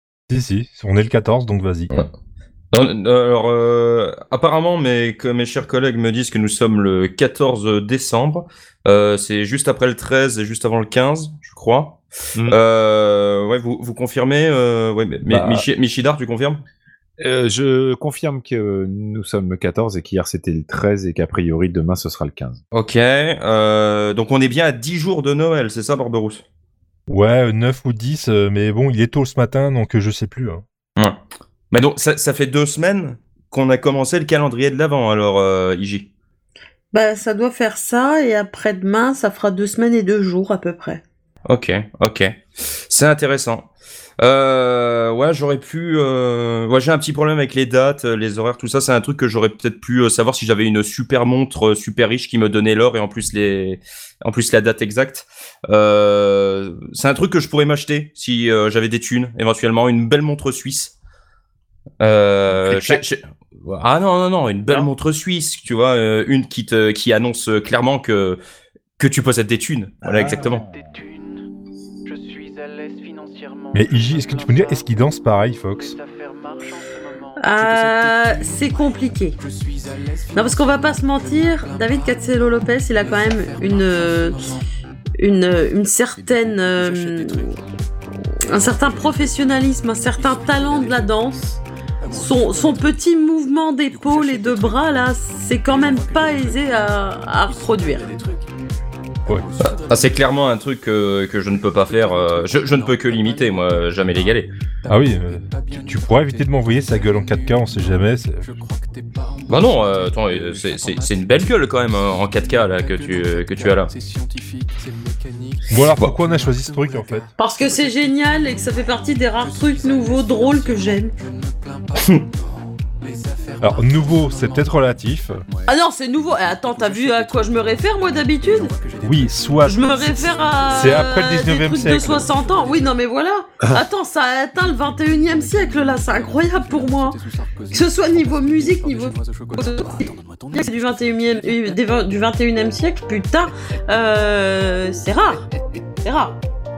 Si, si, on est le 14, donc vas-y. Ouais. Non, non, alors, euh, apparemment, mes, que mes chers collègues me disent que nous sommes le 14 décembre. Euh, c'est juste après le 13 et juste avant le 15, je crois. Mhm. Euh, ouais, vous, vous confirmez euh, ouais, mais, mais- Bah. Michi- Michidar, tu confirmes Euh, je confirme que nous sommes le 14 et qu'hier c'était le 13 et qu'a priori demain ce sera le 15. Ok. euh, donc, on est bien à 10 jours de Noël, c'est ça, Barberousse Ouais, euh, 9 ou 10, euh, mais bon, il est tôt ce matin, donc euh, je sais plus. hein. Ouais. Bah donc, ça, ça fait deux semaines qu'on a commencé le calendrier de l'avant, alors, euh, IJ. Bah, ça doit faire ça, et après-demain, ça fera deux semaines et deux jours à peu près. Ok, ok. C'est intéressant. Euh, ouais, j'aurais pu. Euh... Ouais, j'ai un petit problème avec les dates, euh, les horaires, tout ça. C'est un truc que j'aurais peut-être pu euh, savoir si j'avais une super montre euh, super riche qui me donnait l'heure et en plus les, en plus la date exacte. Euh... C'est un truc que je pourrais m'acheter si euh, j'avais des thunes, éventuellement une belle montre suisse. Euh, Clic-clac. j'ai- j'ai- Ah non non non, une belle Non. montre suisse, tu vois, euh, une qui te, qui annonce euh, clairement que que tu possèdes des thunes. Voilà Ah. exactement. Des thunes. Je suis à l'aise financièrement. Mais IJ, est-ce que tu peux me dire, est-ce qu'il danse pareil, Fox Les affaires marchent en ce moment. Ah, c'est compliqué. Non, parce qu'on va pas se mentir, David Castello Lopez, il a quand même une, euh, une, euh, une certaine. euh, un certain professionnalisme, un certain talent de la danse. Son, son petit mouvement d'épaule et de bras, là, c'est quand même pas aisé à, à reproduire. Ah, c'est clairement un truc euh, que je ne peux pas faire. euh, je, je ne peux que l'imiter, moi, euh, jamais l'égaler. Ah oui, euh, tu, tu pourrais éviter de m'envoyer sa gueule en 4K, on sait jamais. c'est- Bah non, euh, attends, euh, c'est- c'est c'est une belle gueule quand même euh, en 4K là que tu euh, que tu as là. Bon alors, pourquoi on a choisi ce truc en fait Parce que c'est génial et que ça fait partie des rares trucs nouveaux, drôles que j'aime. Alors, nouveau, c'est peut-être relatif. Ah non, c'est nouveau. Eh, attends, t'as vu à quoi je me réfère, moi, d'habitude Oui, soit. Je me réfère à. C'est après le 19e des trucs siècle. Ah. de 60 ans. Oui, non, mais voilà. Attends, ça a atteint le 21e siècle, là. C'est incroyable pour moi. Que ce soit niveau musique, niveau. C'est du 21e, euh, des vingt- du 21e siècle, putain. Euh, c'est rare. C'est rare.